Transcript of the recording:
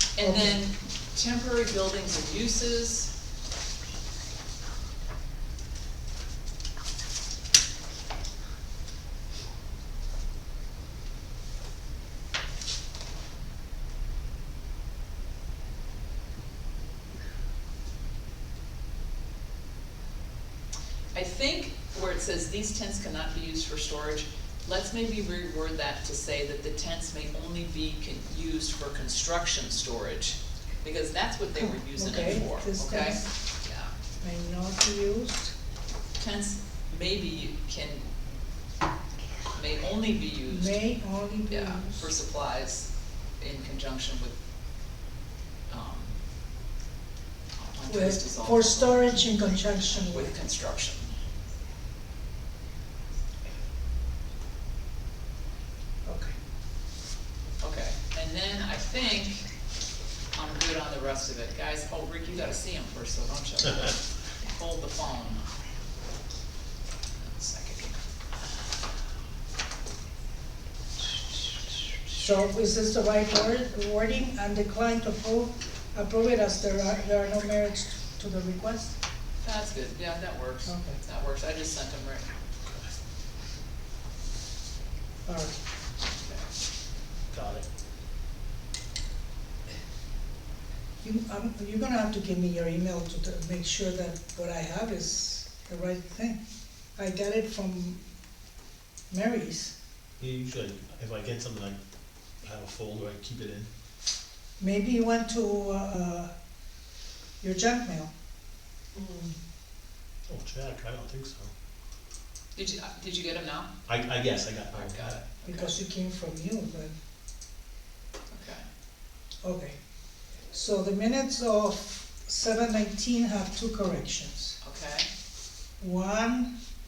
And then temporary buildings and uses. I think where it says these tents cannot be used for storage, let's maybe reword that to say that the tents may only be con- used for construction storage. Because that's what they were using Oh, Okay, it for, this okay? tents. Yeah, and not used, tents maybe can, may only be used, may only be yeah, for used. supplies in conjunction with, um, oh, my with- taste is all For over. storage in conjunction With with, construction. okay. Okay, and then I think I'm good on the rest of it, guys, oh, Rick, you gotta see him first, though, don't you? Hold the phone. One second. So is this the right word, wording, and decline to approve, approve it as there are, there are no merits to the request? That's good, yeah, that works, Okay. that works, I just sent him Rick. All right, Okay. Got it. you, um, you're gonna have to give me your email to, to make sure that what I have is the right thing. I got it from Mary's, Usually, if I get something, I have a folder, I keep it in. maybe you went to, uh, your junk mail. Mm-hmm. Oh, check, I don't think so. Did you, uh, did you get him now? I, I guess I got, I I got it. Because it came from you, but, Okay, okay. So the minutes of seven nineteen have two corrections. okay, One,